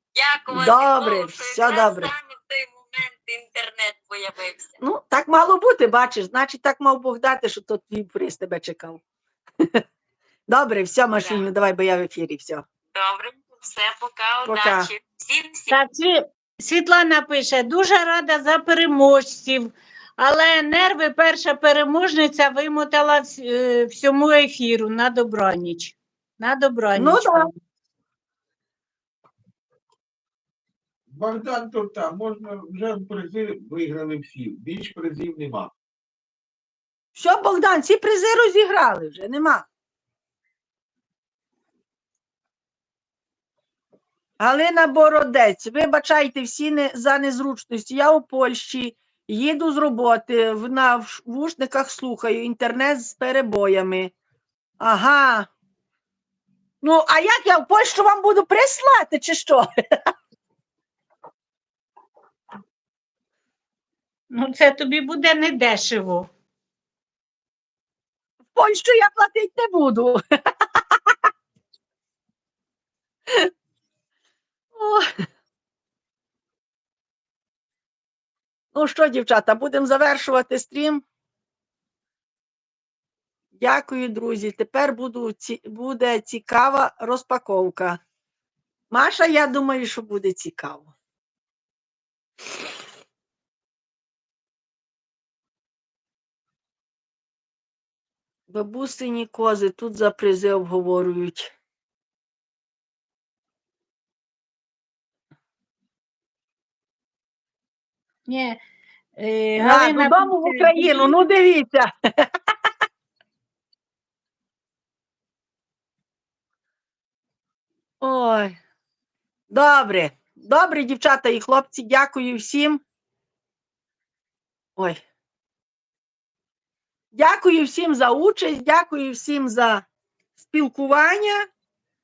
дякувати Добре, все добре. саме в той момент інтернет появився. Ну, так мало бути, бачиш, значить, так мав Бог дати, що то твій приз тебе чекав. Добре, все, Машуню, давай, бо я в ефірі, все. Добре, все, пока, Пока. удачі. Всім всім. Так, Сві- Світлана пише, дуже рада за переможців, але нерви перша переможниця вимотала е, всьому ефіру на добраніч. На добраніч. Ну, да. Богдан то там, можна вже призи виграли всі. Більш призів нема. Все, Богдан, ці призи розіграли вже, нема. Галина Бородець, вибачайте всі не, за незручності. Я у Польщі їду з роботи, в навушниках слухаю, інтернет з перебоями. Ага. Ну, а як я в Польщу вам буду прислати, чи що? Ну, це тобі буде недешево. В Польщу я платити не буду. О. Ну що, дівчата, будемо завершувати стрім. Дякую, друзі. Тепер буду, ці, буде цікава розпаковка. Маша, я думаю, що буде цікаво. Бабусині кози тут за призи обговорюють. Ні, е, А, додому в Україну, ну дивіться. Ой. Добре. Добре, дівчата і хлопці, дякую всім. Ой. Дякую всім за участь, дякую всім за спілкування.